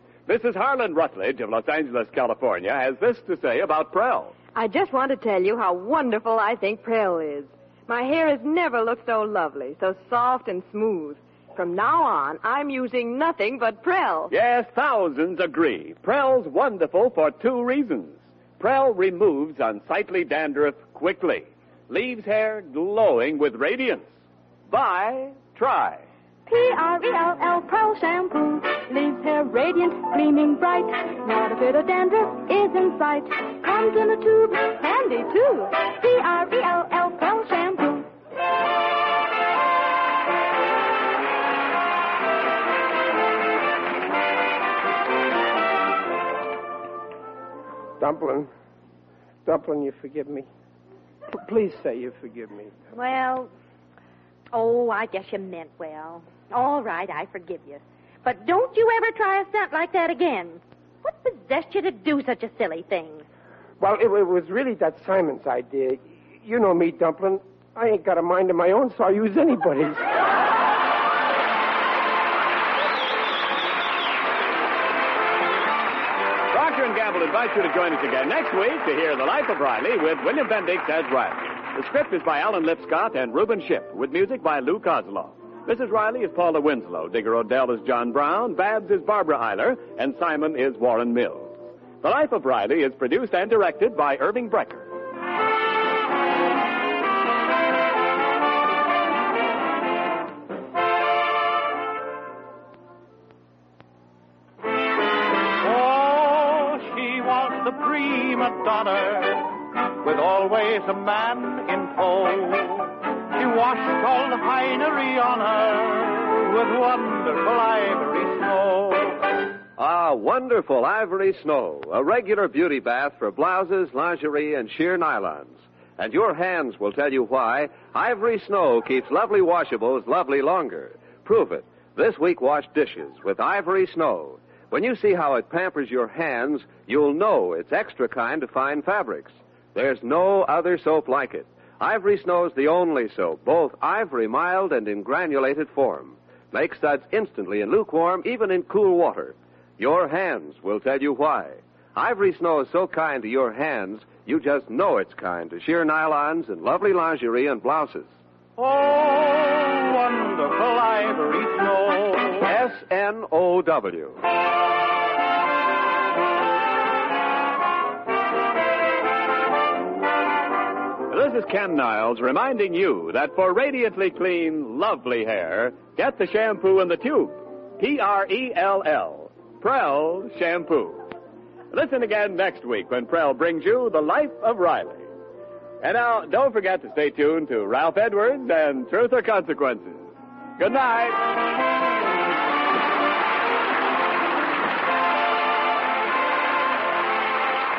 Mrs. Harlan Rutledge of Los Angeles, California has this to say about Prel. I just want to tell you how wonderful I think Prel is. My hair has never looked so lovely, so soft and smooth. From now on, I'm using nothing but Prel. Yes, thousands agree. Prel's wonderful for two reasons. Prel removes unsightly dandruff quickly, leaves hair glowing with radiance. Buy, try. P-R-E-L-L Pearl Shampoo leaves hair radiant, gleaming bright. Not a bit of dandruff is in sight. Comes in a tube, handy too. P-R-E-L-L Pearl Shampoo. Dumplin. Dumplin, you forgive me? P- please say you forgive me. Well, oh, I guess you meant well. All right, I forgive you. But don't you ever try a stunt like that again. What possessed you to do such a silly thing? Well, it, it was really that Simon's idea. You know me, Dumplin. I ain't got a mind of my own, so I use anybody's. Procter & Gamble invites you to join us again next week to hear The Life of Riley with William Bendix as Riley. The script is by Alan Lipscott and Reuben Ship, with music by Lou Kozlov. Mrs. Riley is Paula Winslow, Digger Odell is John Brown, Babs is Barbara Eiler, and Simon is Warren Mills. The Life of Riley is produced and directed by Irving Brecker. Oh, she was the prima donna, with always a man in tow. She washed all the finery on her with wonderful ivory snow. Ah, wonderful Ivory Snow, a regular beauty bath for blouses, lingerie, and sheer nylons. And your hands will tell you why Ivory Snow keeps lovely washables lovely longer. Prove it. This week wash dishes with Ivory Snow. When you see how it pampers your hands, you'll know it's extra kind to fine fabrics. There's no other soap like it. Ivory Snow's the only soap, both ivory mild and in granulated form. Make suds instantly in lukewarm, even in cool water. Your hands will tell you why. Ivory Snow is so kind to your hands, you just know it's kind to sheer nylons and lovely lingerie and blouses. Oh, wonderful ivory snow. S N O W. This is Ken Niles reminding you that for radiantly clean, lovely hair, get the shampoo in the tube. P R E L L. Prel Shampoo. Listen again next week when Prel brings you The Life of Riley. And now, don't forget to stay tuned to Ralph Edwards and Truth or Consequences. Good night.